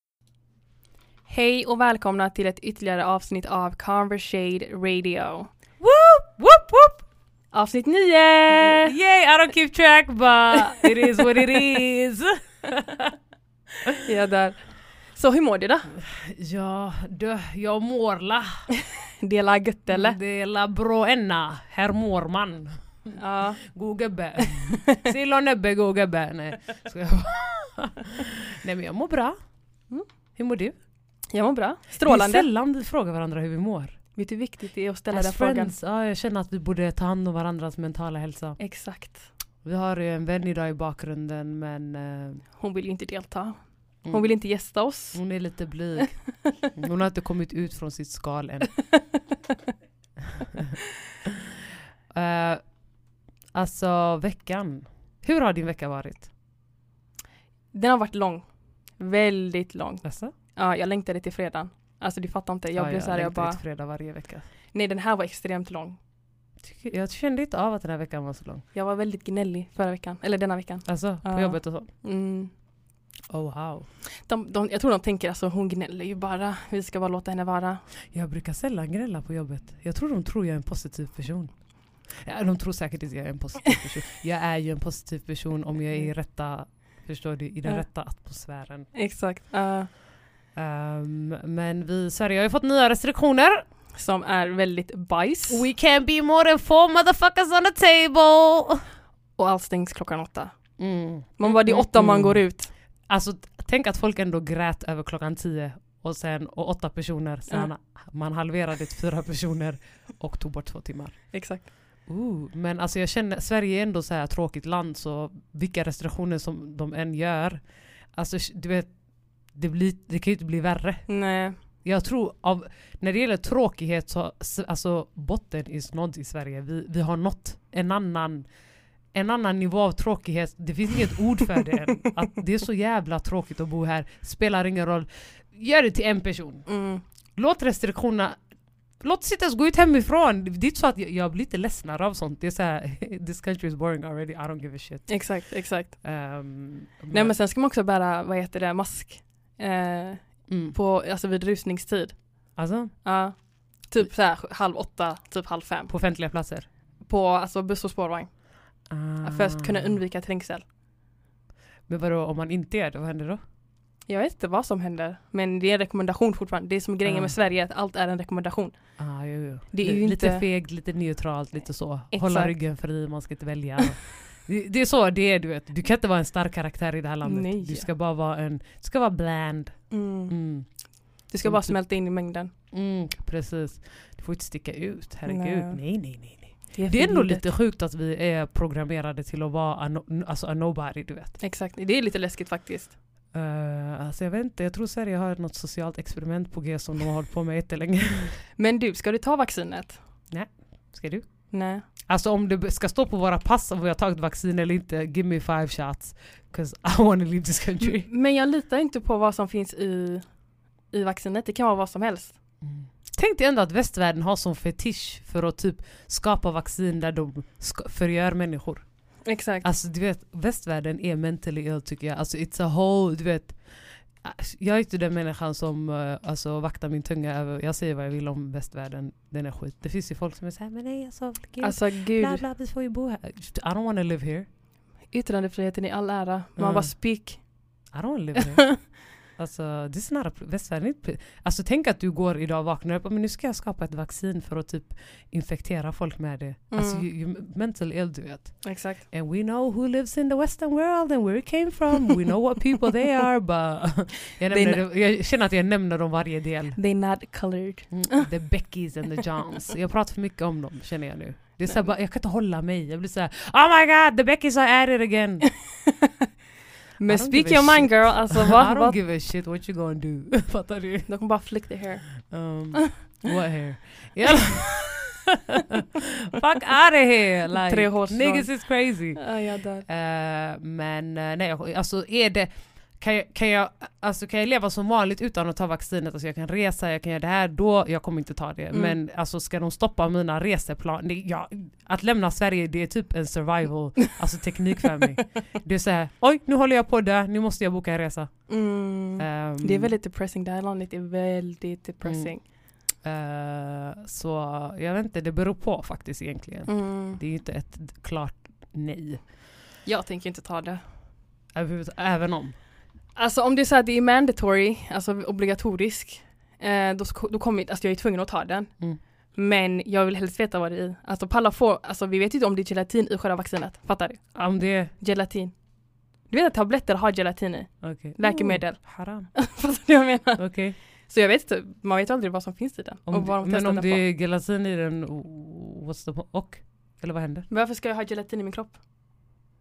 Hej och välkomna till ett ytterligare avsnitt av Conversade Radio. Whoop, whoop, whoop! Avsnitt 9! Yay, I don't keep track but it is what it is. Ja, där. Så hur mår du då? ja, du, jag mår la. Det är la gött eller? Det är la bra enna. Här mår man. Ja. God gubbe. Sill och näbbe, god gubbe. Nej, ska jag Nej men jag mår bra. Mm. Hur mår du? Jag mår bra. Det är Strålande. sällan vi frågar varandra hur vi mår. Vet du hur viktigt det är att ställa As den frågan? friends, ja, jag känner att vi borde ta hand om varandras mentala hälsa. Exakt. Vi har ju en vän idag i bakgrunden men eh, Hon vill ju inte delta. Hon Mm. vill inte gästa oss. Hon är lite blyg. Hon har inte kommit ut från sitt skal än. Eh, alltså veckan. Hur har din vecka varit? Den har varit lång. Väldigt lång. Jaså? Ja, jag längtade till fredagen. Alltså du fattar inte. Jag Ja, blev såhär, jag längtar bara, ut fredag varje vecka. nej den här var extremt lång. Tycker- Jag kände inte av att den här veckan var så lång. Jag var väldigt gnällig förra veckan, eller denna veckan. Alltså på Ja. jobbet och så. Mm. Oh wow. De, de, jag tror de tänker alltså hon gnäller ju bara, vi ska bara låta henne vara. Jag brukar sällan gnälla på jobbet. Jag tror de tror jag är en positiv person. Ja, de tror säkert inte jag är en positiv person. Jag är ju en positiv person om jag är i rätta, förstår du, i den Ja. rätta atmosfären. Exakt. Ja. Ehm, men vi i Sverige har ju fått nya restriktioner. som är väldigt bajs. We can be more than four motherfuckers on the table! Och allt stängs klockan åtta. Mm. Man bara, det är åtta man Mm. går ut. Alltså t- tänk att folk ändå grät över klockan tio och sen och åtta personer, sen man halverade till fyra personer och tog bort två timmar. Exakt. Ooh, men alltså jag känner, Sverige är ändå så här tråkigt land så vilka restriktioner som de än gör, alltså sh- du vet, det, blir, det kan ju inte bli värre. Nej. Jag tror av, när det gäller tråkighet så, s- alltså botten is nådd i Sverige. Vi, vi har nått en annan, en annan nivå av tråkighet. Det finns inget ord för det än. Att det är så jävla tråkigt att bo här. Spelar ingen roll. Gör det till en person. Mm. Låt restriktionerna Låt oss inte ens gå ut hemifrån. Det är inte så att jag, jag blir lite ledsnare av sånt. Det är så här, this country is boring already, I don't give a shit. Exakt, exakt. Ehm, Nej men sen ska man också bära, vad heter det, mask. Eh, mm. på, alltså vid rusningstid. Alltså, Ja. Typ så här halv åtta, typ halv fem. på offentliga platser. På alltså buss och spårvagn. Ah. För att kunna undvika trängsel. Men vadå, om man inte gör det, vad händer då? Jag vet inte vad som händer. Men det är en rekommendation fortfarande. Det är som grejen Ja. med Sverige, att allt är en rekommendation. Ah, jo, jo. Det är Li- ju lite inte- fegt, lite neutralt, lite så. Hålla Exakt. ryggen fri, man ska inte välja. det, det är så det är du vet. Du kan inte vara en stark karaktär i det här landet. Nej. Du ska bara vara en, du ska vara bland. Mm. Du ska bara smälta in i mängden. Mm, precis. Du får inte sticka ut, herregud. Nej. Nej, nej, nej. nej. Det är ändå förbjudet. lite sjukt att vi är programmerade till att vara a, no, alltså a nobody, du vet. Exakt, det är lite läskigt faktiskt. Eh, alltså jag vet inte, jag tror Sverige har något socialt experiment på g som de har hållit på med jättelänge. Men du, ska du ta vaccinet? Ska du? Nej. Alltså om det ska stå på våra pass om vi har tagit vaccin eller inte, give me five shots. Cause I wanna leave this country. Men jag litar inte på vad som finns i, i vaccinet. Det kan vara vad som helst. Tänk dig ändå att västvärlden har som fetisch för att typ skapa vaccin där de ska- förgör människor. Exakt. Alltså du vet, västvärlden är mentally ill tycker jag. Alltså it's a whole, du vet. Jag är inte den människan som eh, alltså, vaktar min tunga över, jag säger vad jag vill om västvärlden, den är skit. Det finns ju folk som är såhär, men nej alltså, gud, Alltså bla gud, bla, vi får ju bo här. I don't wanna live here. yttrandefriheten i all ära. Man Mm. bara speak. I don't live there. alltså, this is not a, pl- västvärlden är inte pl- Alltså tänk att du går idag och vaknar upp och men nu ska jag skapa ett vaccin för att typ infektera folk med det. Alltså Mm. you, you, mental ill du vet. Exakt. And we know who lives in the western world and where it came from. We know what people they are but jag, They nämner, det- jag känner att jag nämner dem varje del. They not colored. Mm, the Beckys and the Johns. Jag pratar för mycket om dem känner jag nu. Det är så här, bara, jag kan inte hålla mig. Jag blir såhär Oh my god the Beckys are at it again. Men I don't speak give a your mind shit. girl. Alltså I vad? don't vad? give a shit what you gonna do. Fattar du? De kommer bara flick the hair. Um, what hair? Yeah. Fuck out of here! Like, Tre hårstrån. niggas is crazy. Uh, Ah, jag dör. Eh, men eh, nej, jag- alltså är det... kan jag, kan, jag, alltså kan jag leva som vanligt utan att ta vaccinet, alltså jag kan resa, jag kan göra det här, då, jag kommer inte ta det. Mm. Men alltså ska de stoppa mina reseplaner, ja, att lämna Sverige det är typ en survival, alltså teknik för mig. Det är såhär, oj nu håller jag på där, nu måste jag boka en resa. Mm. Ehm, Det är väldigt depressing, det här landet är väldigt depressing. eh, så jag vet inte, det beror på faktiskt egentligen. Mm. Det är ju inte ett klart nej. Jag tänker inte ta det. Överhuvud- Även om. Alltså om det är så här, det är mandatory, alltså obligatorisk, eh, då, sk- då kommer alltså jag är tvungen att ta den. Mm. Men jag vill helst veta vad det är i. Alltså palla får, alltså vi vet ju inte om det är gelatin i själva vaccinet. Fattar du? Om det... Gelatin. Du vet att tabletter har gelatin i, Okej. läkemedel. Oh, haram. Fattar du vad jag menar? Okej. Så jag vet inte, man vet aldrig vad som finns i den. Om och vad det- de Men testar om den det på. är gelatin i den, oh, what's the po- och? Eller vad händer? Men Varför ska jag ha gelatin i min kropp?